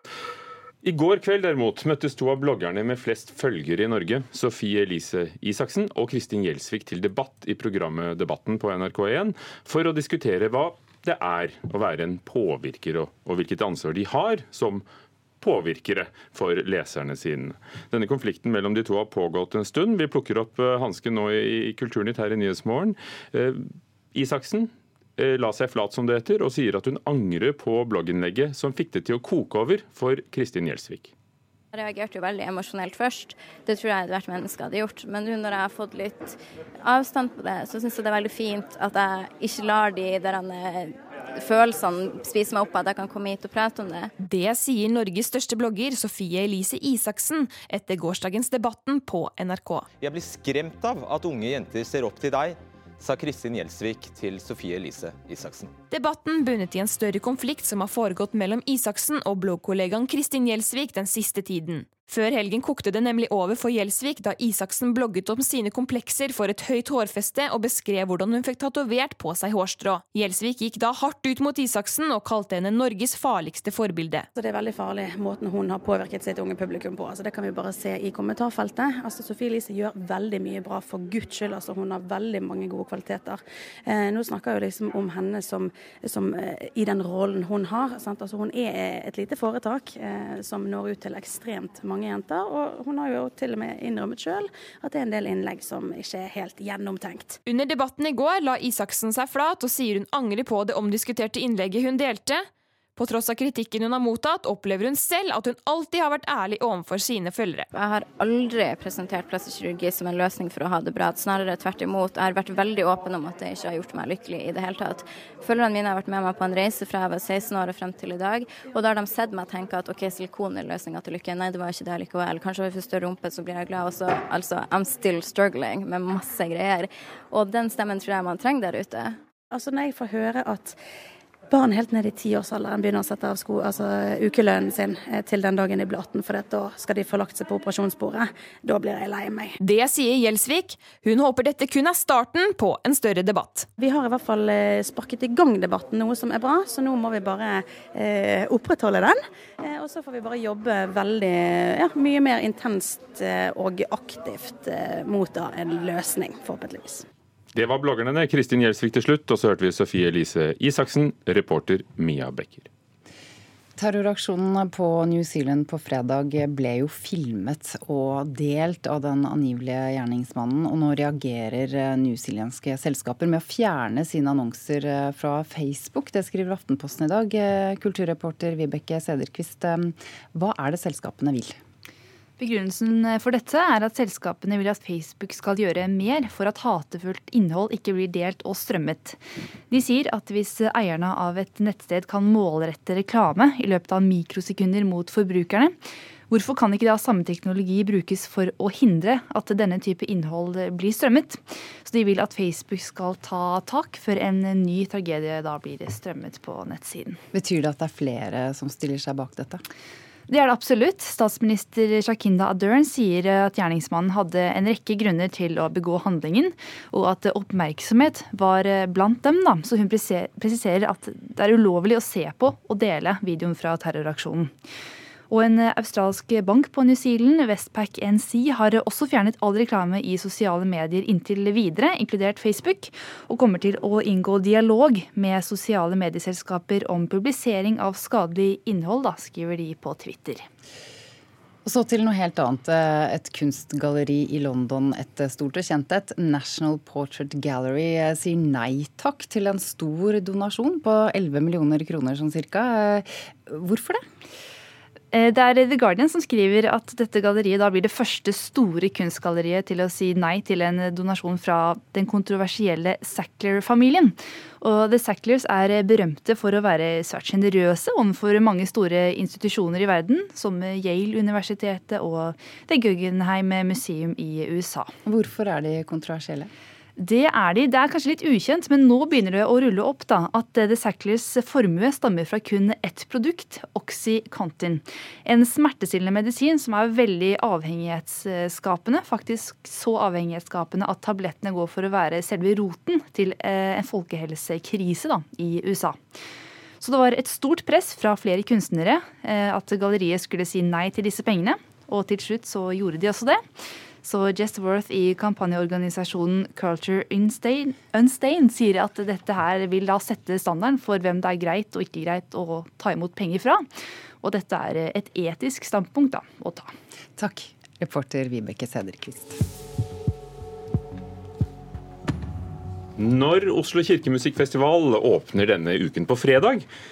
I går kveld derimot møttes to av bloggerne med flest følgere i Norge, Sofie Elise Isaksen og Kristin Gjelsvik, til debatt i programmet Debatten på NRK1 for å diskutere hva det er å være en påvirker, og, og hvilket ansvar de har som påvirkere for leserne sine. Denne konflikten mellom de to har pågått en stund. Vi plukker opp eh, hansken nå i Kulturnytt her i Nyhetsmorgen. Eh, Isaksen la seg flat, som det heter, og sier at hun angrer på blogginnlegget som fikk det til å koke over for Kristin Gjelsvik. Jeg reagerte jo veldig emosjonelt først. Det tror jeg hvert menneske hadde gjort. Men nå når jeg har fått litt avstand på det, så syns jeg det er veldig fint at jeg ikke lar de der følelsene spise meg opp, at jeg kan komme hit og prate om det. Det sier Norges største blogger Sofie Elise Isaksen etter gårsdagens Debatten på NRK. Jeg blir skremt av at unge jenter ser opp til deg sa Kristin Gjelsvik til Sofie Elise Isaksen. Debatten bunnet i en større konflikt som har foregått mellom Isaksen og bloggkollegaen Kristin Gjelsvik den siste tiden. Før helgen kokte det nemlig over for Gjelsvik da Isaksen blogget om sine komplekser for et høyt hårfeste og beskrev hvordan hun fikk tatovert på seg hårstrå. Gjelsvik gikk da hardt ut mot Isaksen og kalte henne Norges farligste forbilde. Så det er veldig farlig måten hun har påvirket sitt unge publikum på. Altså det kan vi bare se i kommentarfeltet. Altså Sofie Elise gjør veldig mye bra, for guds skyld. Altså hun har veldig mange gode kvaliteter. Eh, nå snakker jeg liksom om henne som, som eh, i den rollen hun har. Altså hun er et lite foretak eh, som når ut til ekstremt mange mange jenter. Og hun har jo til og med innrømmet sjøl at det er en del innlegg som ikke er helt gjennomtenkt. Under debatten i går la Isaksen seg flat og sier hun angrer på det omdiskuterte innlegget hun delte. På tross av kritikken hun har mottatt, opplever hun selv at hun alltid har vært ærlig overfor sine følgere. Jeg har aldri presentert plastikk som en løsning for å ha det bra. Snarere tvert imot. Jeg har vært veldig åpen om at det ikke har gjort meg lykkelig i det hele tatt. Følgerne mine har vært med meg på en reise fra jeg var 16 år og frem til i dag. Og da har de sett meg tenke at OK, silikon er løsninga til lykke. Nei, det var ikke det likevel. Kanskje hvis jeg får større rumpe, så blir jeg glad også. Altså, I'm still struggling med masse greier. Og den stemmen tror jeg man trenger der ute. Altså, når jeg får høre at barn helt ned i tiårsalderen begynner å sette av sko, altså ukelønnen sin eh, til den dagen de blir 18, for da skal de få lagt seg på operasjonsbordet. Da blir jeg lei meg. Det sier Gjelsvik. Hun håper dette kun er starten på en større debatt. Vi har i hvert fall eh, sparket i gang debatten, noe som er bra, så nå må vi bare eh, opprettholde den. Eh, og så får vi bare jobbe veldig, ja, mye mer intenst eh, og aktivt eh, mot da, en løsning, forhåpentligvis. Det var bloggerne Kristin Gjelsvik til slutt, og så hørte vi Sofie Elise Isaksen, reporter Mia Becker. Terroraksjonen på New Zealand på fredag ble jo filmet og delt av den angivelige gjerningsmannen. Og nå reagerer eh, newzealandske selskaper med å fjerne sine annonser eh, fra Facebook. Det skriver Aftenposten i dag. Eh, kulturreporter Vibeke Sederquist, hva er det selskapene vil? Begrunnelsen for dette er at selskapene vil at Facebook skal gjøre mer for at hatefullt innhold ikke blir delt og strømmet. De sier at hvis eierne av et nettsted kan målrette reklame i løpet av mikrosekunder mot forbrukerne, Hvorfor kan ikke da samme teknologi brukes for å hindre at denne type innhold blir strømmet? Så de vil at Facebook skal ta tak før en ny tragedie da blir strømmet på nettsiden. Betyr det at det er flere som stiller seg bak dette? Det er det absolutt. Statsminister Shakinda Adern sier at gjerningsmannen hadde en rekke grunner til å begå handlingen, og at oppmerksomhet var blant dem. Da. Så hun presiserer at det er ulovlig å se på og dele videoen fra terroraksjonen. Og en australsk bank på New Zealand, Westpac NC, har også fjernet all reklame i sosiale medier inntil videre, inkludert Facebook, og kommer til å inngå dialog med sosiale medieselskaper om publisering av skadelig innhold, da, skriver de på Twitter. Og så til noe helt annet. Et kunstgalleri i London, et stort og kjent et, National Portrait Gallery, sier nei takk til en stor donasjon på 11 millioner kroner sånn cirka. Hvorfor det? Eh, det er The Guardian som skriver at dette galleriet da blir det første store kunstgalleriet til å si nei til en donasjon fra den kontroversielle Sackler-familien. Og The Sacklers er berømte for å være svært sjenerøse overfor mange store institusjoner i verden, som Yale-universitetet og The Guggenheim Museum i USA. Hvorfor er de kontroversielle? Det er de. Det er kanskje litt ukjent, men nå begynner det å rulle opp da, at The Sacklers formue stammer fra kun ett produkt, Oxycontin. En smertestillende medisin som er veldig avhengighetsskapende. Faktisk så avhengighetsskapende at tablettene går for å være selve roten til eh, en folkehelsekrise da, i USA. Så det var et stort press fra flere kunstnere at galleriet skulle si nei til disse pengene. Og til slutt så gjorde de også det. Så Jess Worth i kampanjeorganisasjonen Culture Unstained, Unstained sier at dette her vil da sette standarden for hvem det er greit og ikke greit å ta imot penger fra. Og dette er et etisk standpunkt da, å ta. Takk, reporter Vibeke Sederquist. Når Oslo kirkemusikkfestival åpner denne uken på fredag,